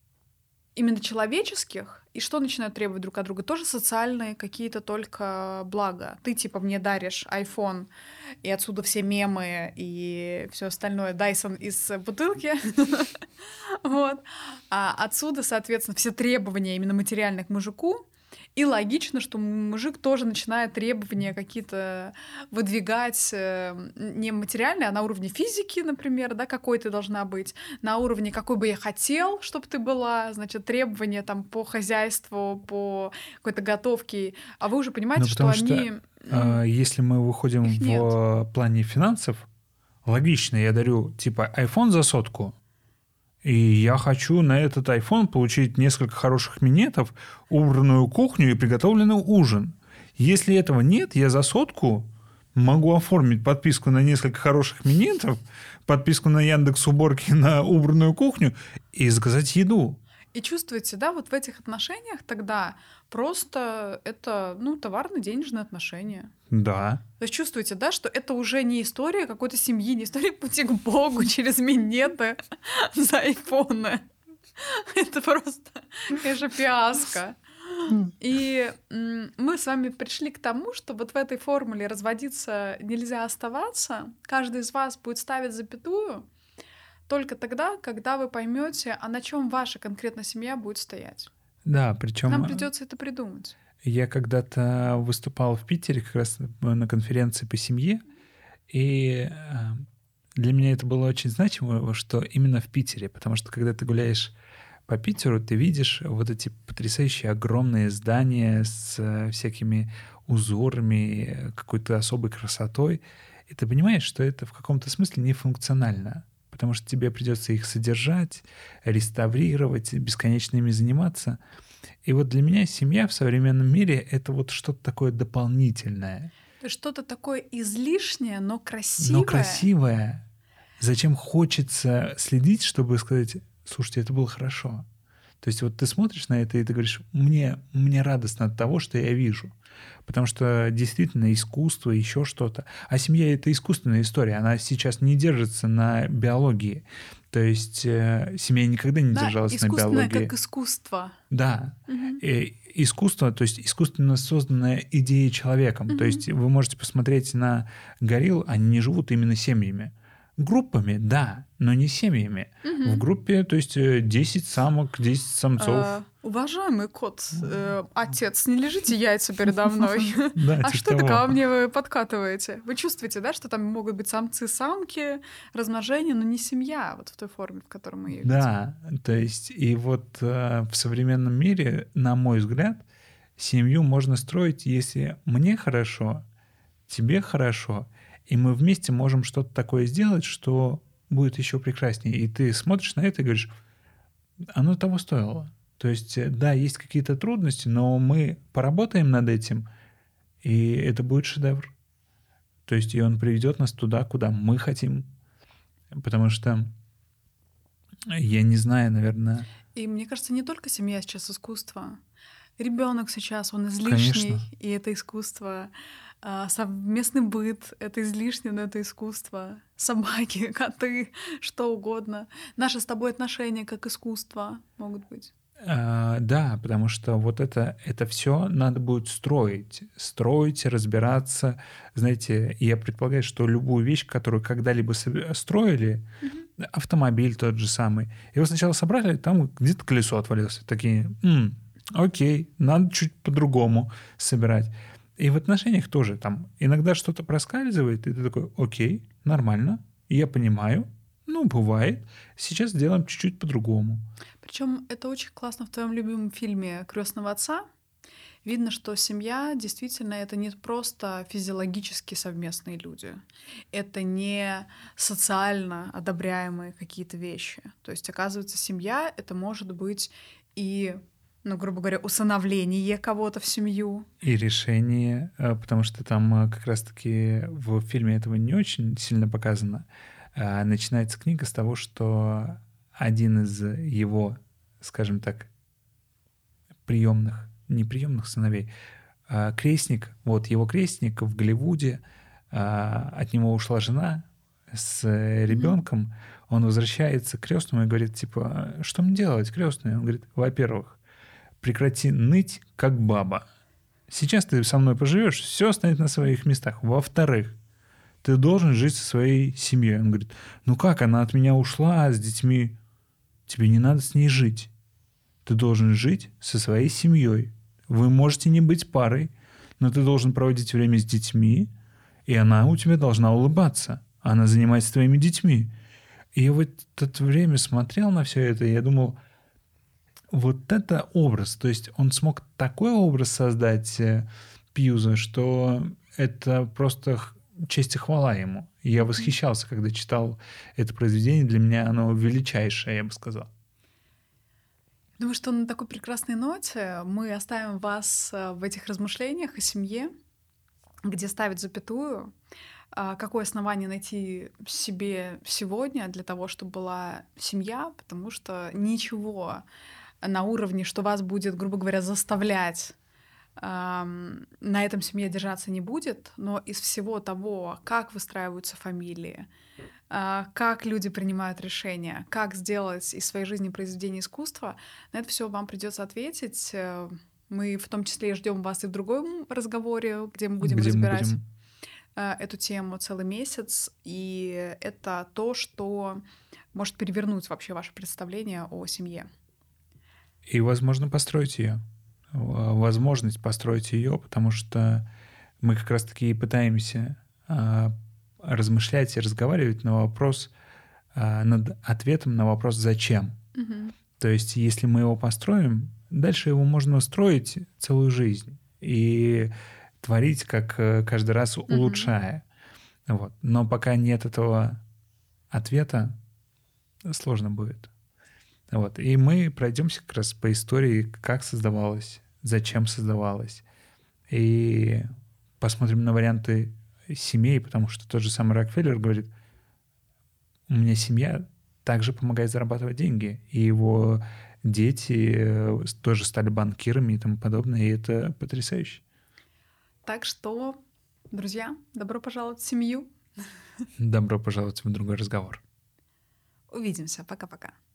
именно человеческих, и что начинают требовать друг от друга? Тоже социальные какие-то только блага. Ты типа мне даришь iPhone, и отсюда все мемы и все остальное, Dyson из бутылки. Вот. А отсюда, соответственно, все требования именно материальных мужику, И логично, что мужик тоже начинает требования какие-то выдвигать э, не материальные, а на уровне физики, например, да, какой ты должна быть, на уровне какой бы я хотел, чтобы ты была, значит, требования там по хозяйству, по какой-то готовке. А вы уже понимаете, Ну, что что, они... А, Если мы выходим в нет. плане финансов, логично, я дарю типа iPhone за сотку, и я хочу на этот iPhone получить несколько хороших минетов, убранную кухню и приготовленный ужин. Если этого нет, я за сотку могу оформить подписку на несколько хороших минетов, подписку на Яндекс Уборки на убранную кухню и заказать еду. И чувствуете, да, вот в этих отношениях тогда просто это, ну, товарно-денежные отношения. Да. То есть чувствуете, да, что это уже не история какой-то семьи, не история пути к Богу через минеты за айфоны. Это просто, конечно, фиаско. И мы с вами пришли к тому, что вот в этой формуле разводиться нельзя оставаться. Каждый из вас будет ставить запятую только тогда, когда вы поймете, а на чем ваша конкретно семья будет стоять. Да, причем... Нам придется это придумать. Я когда-то выступал в Питере как раз на конференции по семье, и э, для меня это было очень значимо, что именно в Питере, потому что когда ты гуляешь по Питеру, ты видишь вот эти потрясающие огромные здания с э, всякими узорами, э, какой-то особой красотой, и ты понимаешь, что это в каком-то смысле не функционально, потому что тебе придется их содержать, реставрировать, бесконечно ими заниматься. И вот для меня семья в современном мире — это вот что-то такое дополнительное, что-то такое излишнее, но красивое. но красивое. Зачем хочется следить, чтобы сказать, слушайте, это было хорошо. То есть вот ты смотришь на это, и ты говоришь, мне, мне радостно от того, что я вижу. Потому что действительно искусство, еще что-то. А семья — это искусственная история. Она сейчас не держится на биологии. То есть э, семья никогда не Да, держалась на биологии. как искусство. Да. Мгм. Э, искусство, то есть искусственно созданная идея человеком. То Мгм. есть вы можете посмотреть на горилл, они не живут именно семьями. Группами, да, но не семьями. Мгм. В группе, то есть э, 10 самок, 10 самцов. А, уважаемый кот, э, отец, не лежите яйца передо мной. А что это ко мне вы подкатываете? Вы чувствуете, да, что там могут быть самцы, самки, размножение, но не семья, вот в той форме, в которой мы ее видим. Да, то есть и вот э, в современном мире, на мой взгляд, семью можно строить, если мне хорошо, тебе хорошо, и мы вместе можем что-то такое сделать, что будет еще прекраснее. И ты смотришь на это и говоришь, оно того стоило. То есть, э, да, есть какие-то трудности, но мы поработаем над этим, и это будет шедевр. То есть, и он приведет нас туда, куда мы хотим. Потому что я не знаю, наверное, И мне кажется, не только семья сейчас искусство. Ребенок сейчас, он излишний, Конечно. и это искусство. А, Совместный быт — это излишнее, но это искусство. Собаки, коты, что угодно. Наши с тобой отношения как искусство могут быть. А, да, потому что вот это, это все надо будет строить. Строить, разбираться. Знаете, я предполагаю, что любую вещь, которую когда-либо строили, автомобиль тот же самый, его сначала собрали, там где-то колесо отвалилось. Такие, «М, окей, надо чуть по-другому собирать. И в отношениях тоже там иногда что-то проскальзывает, и ты такой, окей, нормально, я понимаю, ну, бывает, сейчас сделаем чуть-чуть по-другому. Причем это очень классно в твоем любимом фильме Крестного отца. Видно, что семья действительно это не просто физиологически совместные люди. Это не социально одобряемые какие-то вещи. То есть, оказывается, семья это может быть и, ну, грубо говоря, усыновление кого-то в семью. И решение, э, потому что там э, как раз-таки в фильме этого не очень сильно показано. А, Начинается книга с того, что один из его, скажем так, приемных, не приемных сыновей, крестник, вот его крестник в Голливуде, от него ушла жена с ребенком, он возвращается к крестному и говорит, типа, что мне делать, крестный? Он говорит, во-первых, прекрати ныть, как баба. Сейчас ты со мной поживешь, все останется на своих местах. Во-вторых, ты должен жить со своей семьей. Он говорит, ну как, она от меня ушла с детьми. Тебе не надо с ней жить. Ты должен жить со своей семьей. Вы можете не быть парой, но ты должен проводить время с детьми, и она у тебя должна улыбаться. Она занимается твоими детьми. И я в это время смотрел на все это, и я думал, вот это образ, то есть он смог такой образ создать э, Пьюза, что это просто честь и хвала ему. Я восхищался, когда читал это произведение. Для меня оно величайшее, я бы сказал. Думаю, что на такой прекрасной ноте мы оставим вас э, в этих размышлениях о семье, где ставить запятую, а, какое основание найти себе сегодня для того, чтобы была семья, потому что ничего на уровне, что вас будет, грубо говоря, заставлять на этом семье держаться не будет, но из всего того, как выстраиваются фамилии, а, как люди принимают решения, как сделать из своей жизни произведение искусства, на это все вам придется ответить. Э, мы в том числе ждем вас и в другом разговоре, где мы будем где разбирать. Мы будем Э, эту тему целый месяц, и это то, что может перевернуть вообще ваше представление о семье. И, возможно, построить ее. Возможность построить ее, потому что мы как раз-таки и пытаемся а, размышлять и разговаривать на вопрос, а, над ответом на вопрос «зачем?». Угу. То есть, если мы его построим, дальше его можно строить целую жизнь. И творить, как э, каждый раз улучшая. Mm-hmm. Вот. Но пока нет этого ответа, сложно будет. Вот. И мы пройдемся как раз по истории, как создавалось, зачем создавалось. И посмотрим на варианты семей, потому что тот же самый Рокфеллер говорит, у меня семья также помогает зарабатывать деньги. И его дети э, тоже стали банкирами и тому подобное, и это потрясающе. Так что, друзья, добро пожаловать в семью. Добро пожаловать в другой разговор. Увидимся. Пока-пока.